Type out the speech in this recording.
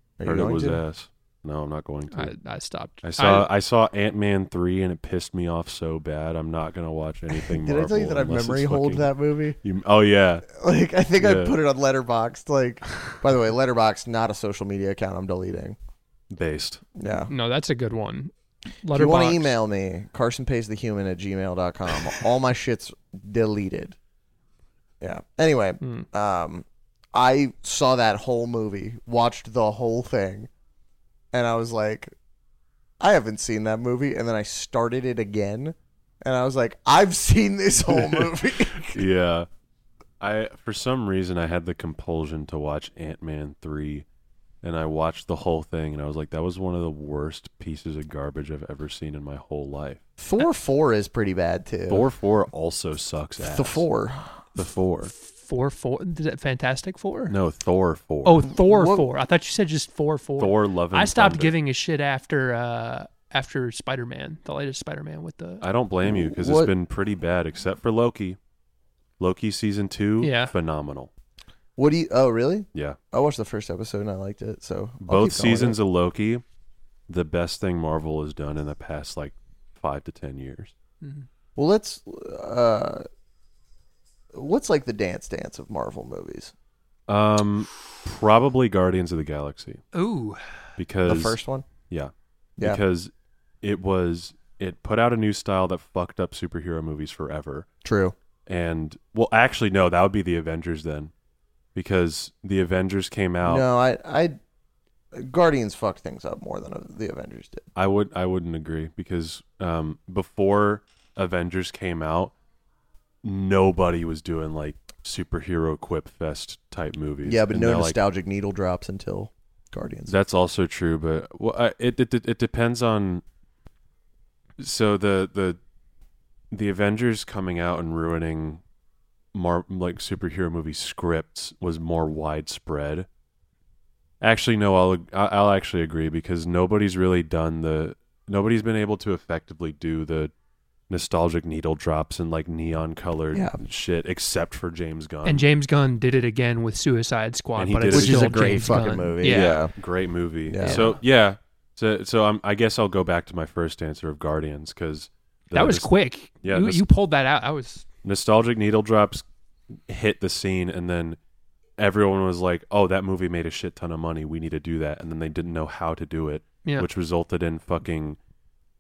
you heard it going was to? ass. No, I'm not going to. I, I, I stopped. saw I, saw Ant Man three and it pissed me off so bad. I'm not gonna watch anything. Did I tell you Marvel that I unless it's memory holed fucking- that movie? You, oh yeah, Like I think I Yeah. put it on Letterboxd. Like, by the way, Letterboxd not a social media account. I'm deleting. based. Yeah. No, that's a good one. If you want Letterboxd. to email me, carsonpaysthehuman at gmail.com. All my shit's deleted. Yeah. Anyway, Hmm. um, I saw that whole movie, watched the whole thing, and I was like, I haven't seen that movie. And then I started it again, and I was like, I've seen this whole movie. Yeah, I for some reason I had the compulsion to watch Ant Man three, and I watched the whole thing and I was like, that was one of the worst pieces of garbage I've ever seen in my whole life. Thor 4 is pretty bad, too. Thor four also sucks ass. The 4. The four. four four. Is that Fantastic Four? No, Thor four. Oh, Thor What- four. I thought you said just four four. Thor Love. and I stopped Thunder. giving a shit after uh after Spider Man, the latest Spider Man with the. I don't blame you because it's What- been pretty bad, except for Loki. Loki season two, Yeah. phenomenal. What do you. Oh, really? Yeah, I watched the first episode and I liked it. So I'll both keep going with it. seasons of Loki, the best thing Marvel has done in the past like five to ten years. Well, let's. Uh, what's like the dance dance of Marvel movies? Um, probably Guardians of the Galaxy Ooh, because The first one. yeah, Yeah. because it was it put out a new style that fucked up superhero movies forever. True. And well, actually, no, that would be the Avengers then, because the Avengers came out. No, I, I, Guardians fucked things up more than the Avengers did. I would I wouldn't agree because um, before Avengers came out, nobody was doing like superhero quip fest type movies. Yeah, but And no they're like- nostalgic needle drops until Guardians. that's also true, but well, I, it, it it depends on. So the the the Avengers coming out and ruining mar like superhero movie scripts was more widespread, Actually, no, I'll I- I'll actually agree because nobody's really done the nobody's been able to effectively do the nostalgic needle drops and like neon colored Yeah. shit except for James Gunn. and James Gunn did it again with Suicide Squad, And he but did it's it which is still a great James fucking Gunn. movie. Yeah. great movie. Yeah. So yeah, so so I'm, I guess I'll go back to my first answer of Guardians because that was quick. yeah, you, this- you pulled that out. That was nostalgic needle drops hit the scene and then everyone was like oh that movie made a shit ton of money we need to do that and then they didn't know how to do it yeah. which resulted in fucking